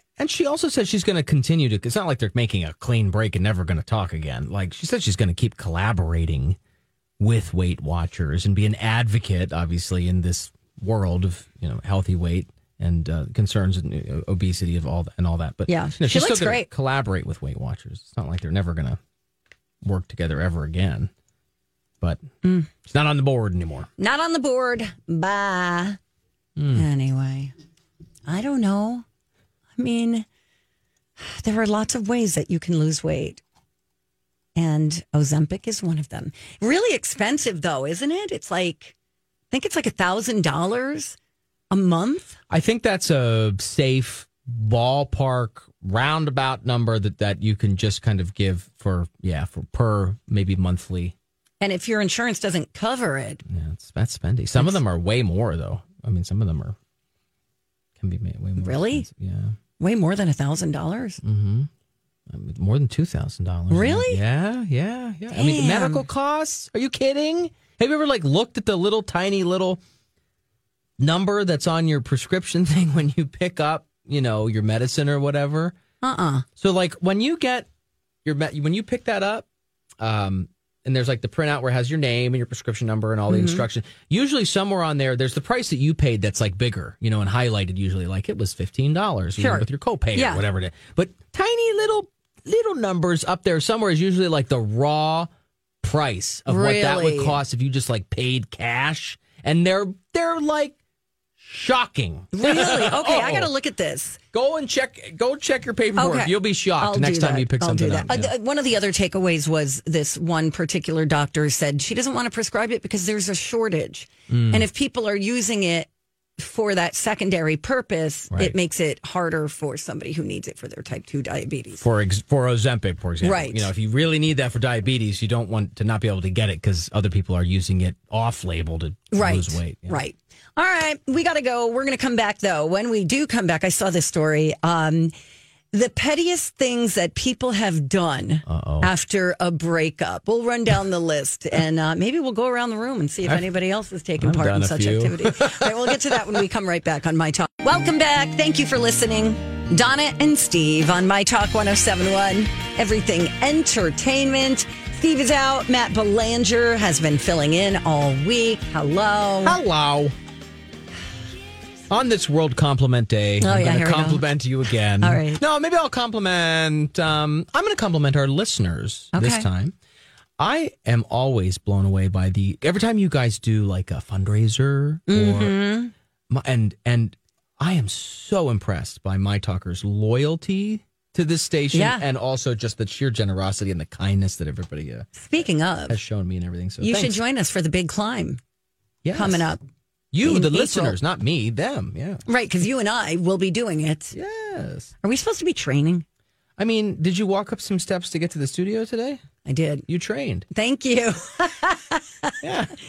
And she also says she's going to continue to. It's not like they're making a clean break and never going to talk again. Like she said, she's going to keep collaborating with Weight Watchers and be an advocate, obviously, in this world of you know healthy weight and uh, concerns and uh, obesity of all and all that. But Yeah. you know, She she's looks still going to great. collaborate with Weight Watchers. It's not like they're never going to work together ever again. But Mm. it's not on the board anymore. Not on the board. Bye. Anyway, I don't know. I mean, there are lots of ways that you can lose weight. And Ozempic is one of them. Really expensive though, isn't it? It's like I think it's like a thousand dollars a month. I think that's a safe ballpark roundabout number that that you can just kind of give for yeah for per maybe monthly. And if your insurance doesn't cover it, Yeah, it's, that's spendy. Some of them are way more though. I mean, some of them are can be made way more. Really? expensive. Yeah. way more than a thousand dollars. I mean, more than two thousand dollars. Really? Yeah, yeah, yeah. I mean, the Damn. medical costs. Are you kidding? Have you ever like looked at the little tiny little number that's on your prescription thing when you pick up, you know, your medicine or whatever? Uh uh So like when you get your med- when you pick that up, um, and there's like the printout where it has your name and your prescription number and all Mm-hmm. the instruction. Usually somewhere on there, there's the price that you paid that's like bigger, you know, and highlighted usually like it was fifteen dollars you know, Sure. with your copay Yeah. or whatever it is. But tiny little little numbers up there somewhere is usually like the raw price of what that would Really? cost if you just like paid cash. And they're they're like shocking. Really? Okay, I Oh. gotta look at this. Go and check. Go check your paperwork. You'll be shocked I'll the next do time that. you pick I'll something do up. that. Uh, th- one of the other takeaways was this one particular doctor said she doesn't want to prescribe it because there's a shortage, Hmm. and if people are using it for that secondary purpose, Right. it makes it harder for somebody who needs it for their type two diabetes. For ex- for Ozempic, for example, Right. You know, if you really need that for diabetes, you don't want to not be able to get it because other people are using it off label to right. lose weight. Yeah. Right. All right. We got to go. We're going to come back though. When we do come back, I saw this story. Um, the pettiest things that people have done after a breakup. We'll run down the list and uh, maybe we'll go around the room and see if anybody else has taken I've part done in a such few. activities. All right, we'll get to that when we come right back on My Talk. Welcome back. Thank you for listening. Donna and Steve on My Talk 1071. Everything entertainment. Steve is out. Matt Belanger has been filling in all week. Hello. Hello. On this World Compliment Day, Oh, I'm yeah, going here we to go. compliment you again. All right. No, maybe I'll compliment. Um, I'm going to compliment our listeners this Okay. time. I am always blown away by the every time you guys do like a fundraiser Mm-hmm. or my- and and I am so impressed by my talker's loyalty to this station Yeah. and also just the sheer generosity and the kindness that everybody uh, Speaking of, has shown me and everything. So you thanks. should join us for the big climb Yes. coming up. You, in the April. listeners, not me, them. Yeah. Right, because you and I will be doing it. Yes. Are we supposed to be training? I mean, did you walk up some steps to get to the studio today? I did. You trained. Thank you. Yeah.